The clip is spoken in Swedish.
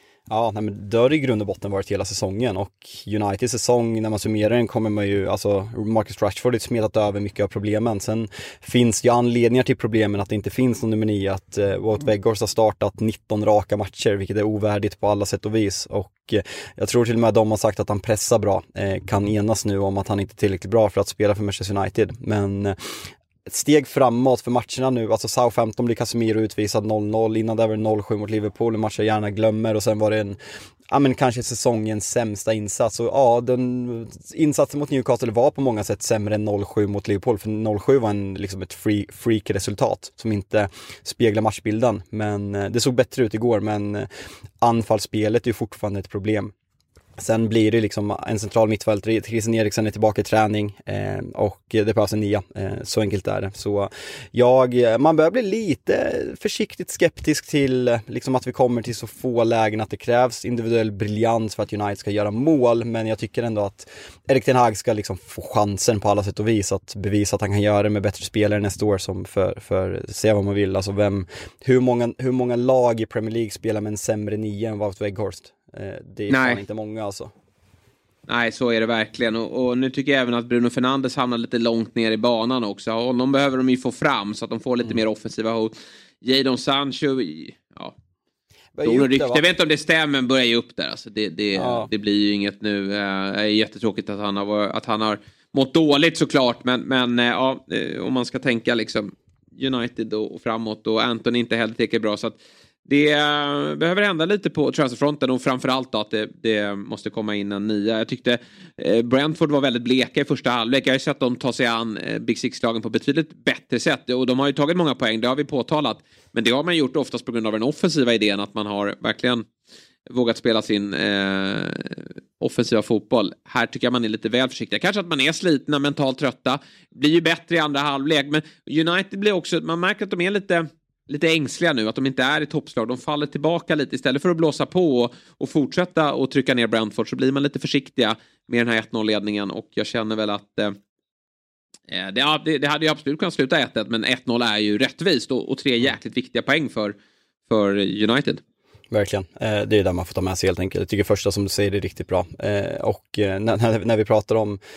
Ja, nej, men det har i grund och botten varit hela säsongen och Uniteds säsong, när man summerar den kommer man ju, alltså Marcus Rashford har smetat över mycket av problemen. Sen finns det ju anledningar till problemen att det inte finns någon nummer nio, att eh, Wout Weghorst har startat 19 raka matcher, vilket är ovärdigt på alla sätt och vis. Och eh, jag tror till och med att de har sagt att han pressar bra, eh, kan enas nu om att han inte är tillräckligt bra för att spela för Manchester United. Men eh, ett steg framåt för matcherna nu. Alltså Southampton blir Casemiro utvisad 0-0. Innan det var det 0-7 mot Liverpool, en match jag gärna glömmer. Och sen var det en, ja men kanske säsongens sämsta insats. Och ja, den insatsen mot Newcastle var på många sätt sämre än 0-7 mot Liverpool. För 0-7 var en, liksom ett free, freak-resultat som inte speglar matchbilden. Men eh, det såg bättre ut igår, men eh, anfallsspelet är ju fortfarande ett problem. Sen blir det liksom en central mittfältare, Christian Eriksen är tillbaka i träning eh, och det behövs en nia. Eh, så enkelt är det. Så jag, eh, man börjar bli lite försiktigt skeptisk till eh, liksom att vi kommer till så få lägen att det krävs individuell briljans för att United ska göra mål. Men jag tycker ändå att Erik Ten Hag ska liksom få chansen på alla sätt och vis att bevisa att han kan göra det med bättre spelare nästa år som för, för se vad man vill. Alltså vem, hur många, hur många lag i Premier League spelar med en sämre nia än Wout Weghorst? Eh, det är Nej. fan inte många alltså. Nej, så är det verkligen. Och, och, nu tycker jag även att Bruno Fernandes hamnar lite långt ner i banan också. Honom behöver de ju få fram så att de får lite mm. mer offensiva hot. Jadon Sancho, ja. Rykte, jag vet inte om det stämmer, men börjar ge upp där. Alltså det, det, ja. det blir ju inget nu. Eh, det är jättetråkigt att han har, att han har mått dåligt såklart. Men, men eh, ja, om man ska tänka liksom United och framåt och Anton inte heller tycker bra. Så att det behöver hända lite på transferfronten och framförallt då att det, det, måste komma in en nia. Jag tyckte eh, Brentford var väldigt bleka i första halvlek. Jag har ju sett dem ta sig an eh, Big Six-lagen på betydligt bättre sätt och de har ju tagit många poäng, det har vi påtalat. Men det har man gjort oftast på grund av den offensiva idén att man har verkligen vågat spela sin eh, offensiva fotboll. Här tycker jag man är lite väl försiktig. Kanske att man är slitna, mentalt trötta. Blir ju bättre i andra halvlek, men United blir också, man märker att de är lite lite ängsliga nu, att de inte är i toppslag. De faller tillbaka lite istället för att blåsa på och, och fortsätta och trycka ner Brentford så blir man lite försiktiga med den här 1-0-ledningen och jag känner väl att eh, eh det, det, det, hade ju absolut kunnat sluta 1-1 men 1-0 är ju rättvist och, och tre jäkligt viktiga poäng för, för United. Verkligen, eh, det är det man får ta med sig helt enkelt. Jag tycker första som du säger är riktigt bra. Eh, och eh, när, när vi pratar om